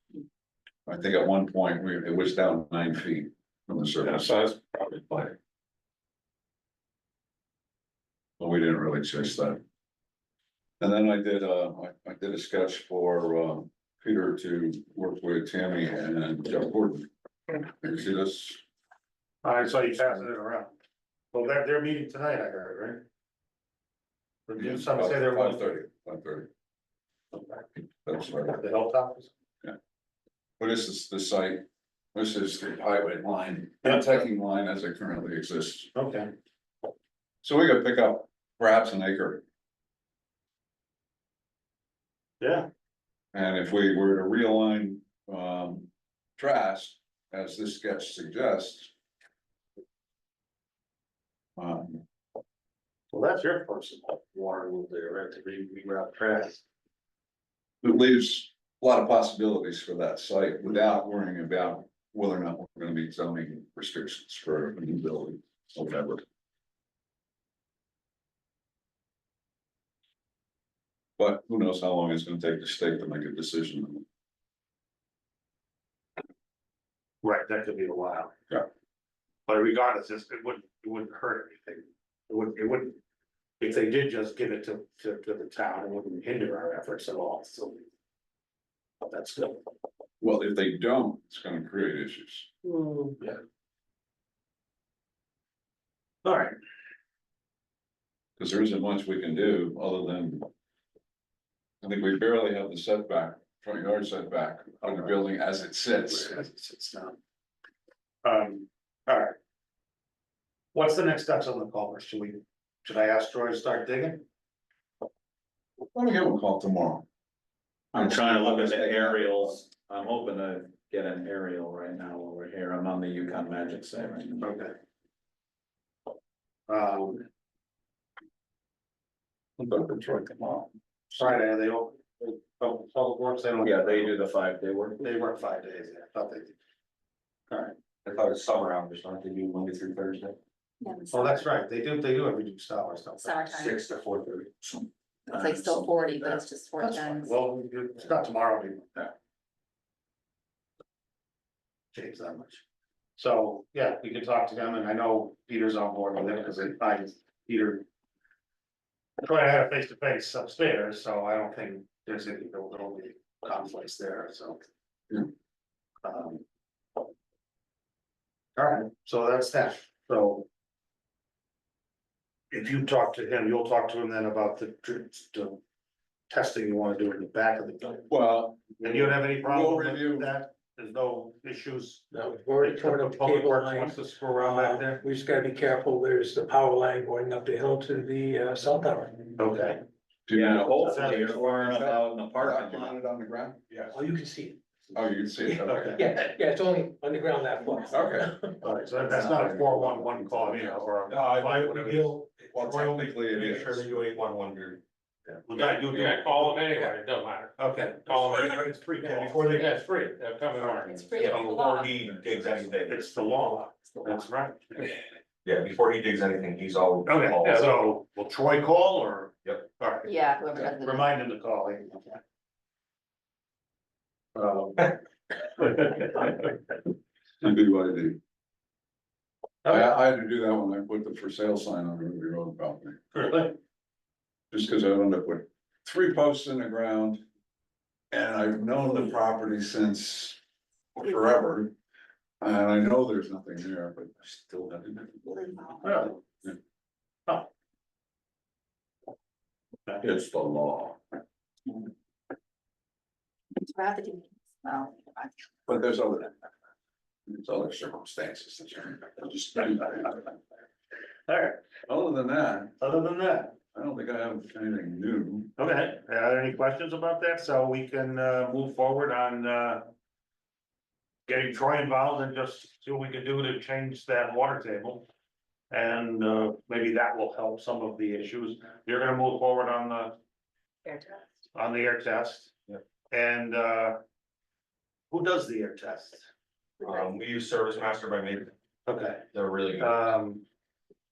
I think at one point, we, it was down nine feet from the Yeah, surface, so that's probably like, but we didn't really chase that. And then I did, uh, I, I did a sketch for, uh, Peter to work with Tammy and Jeff Gordon. Did you see this? I saw you passing it around. Well, they're, they're meeting tonight, I heard, right? Or did Some say they're Mm, Five one thirty. thirty, five thirty. That's right. The hilltop is. But this is the site, this is the highway line, the taking line as it currently exists. Okay. So we could pick up perhaps an acre. Yeah, And if we were to realign, um, Trask, as this sketch suggests. Um, well, that's your personal water move there, right, to re- reroute trash. it leaves a lot of possibilities for that site without worrying about whether or not we're gonna meet zoning restrictions for a new building or whatever. But who knows how long it's gonna take the state to make a decision. Right, that could be a while. Yeah. But regardless, it's- it wouldn't, it wouldn't hurt anything. It wouldn't, it wouldn't. If they did just give it to, to, to the town, it wouldn't hinder our efforts at all, so. But that's still. Well, if they don't, it's gonna create issues. Yeah. All right, Cause there isn't much we can do other than. I think we barely have the setback, front yard setback on the building as it sits. As it sits down. Um, all right. What's the next steps on the culvert? Should we, should I ask Troy to start digging? Let me give him a call tomorrow. I'm trying to look at the aerials, I'm hoping to get an aerial right now over here, I'm on the Yukon Magic site right now. Okay. Um, Friday, are they all, oh, public works, they don't. Yeah, they do the five day work, They work five days, yeah, I thought they did. I thought it's summer hours, aren't they do Monday through Thursday, Yeah, Oh, that's right, they do, they do have reduced hours, don't they? Summertime, six to four thirty? it's like still forty, but it's just four That's fine. times. Well, it's not tomorrow anymore. Change that much. So, yeah, we can talk to them and I know Peter's on board with it because I, Peter. Troy and I had a face to face upstairs, so I don't think there's any, there will be conflicts there, so. Yeah. Um, All right, so that's that, so. If you talk to him, you'll talk to him then about the, dr- the testing you wanna do in the back of the building. Well, And you don't have any We'll problem review. with that? There's no issues? No, we've already covered up the Public cable Works line. Wants to screw around back there? We just gotta be careful, there's the power line going up the hill to the uh, cell tower. Okay. do you Yeah, know? hopefully you're learning about in the parking lot. Documented on the ground? Yeah. Oh, you can see it. Oh, you can see it, okay. Yeah, yeah, it's only underground that far. Okay. Alright, so that's not a four one one call, you know, or. a five, whatever it is. You'll- Well, technically it Make sure that is. you ain't one wonder. We gotta do. Yeah, call them anyway, it doesn't matter. Okay. Call them anyway. It's free. Yeah, Before they. Yeah, it's free, they'll come in on. It's pretty long. Before he digs anything, It's the law. It's the law. That's right. yeah, before he digs anything, he's all. Okay, all- so will Troy call or? Yep. Alright, Yeah, whoever does it. remind him to call. eh? Um, BYD. I, I had to do that when I put the for sale sign on Ruby Road property, really? just because I wound up with three posts in the ground. And I've known the property since forever. And I know there's nothing there, but I still haven't. Well, It's the law. Throughout the community. Well, I- But there's other. There's other circumstances that you're. just- Alright, Other than that, other than that, I don't think I have anything new. okay, uh, any questions about that? So we can uh move forward on uh. Getting Troy involved and just see what we can do to change that water table. And uh maybe that will help some of the issues. You're gonna move forward on the fair to- on the air test. Yep. And uh. Who does the air test? Um, we use Service Master by Maybe, Okay, they're really good, um,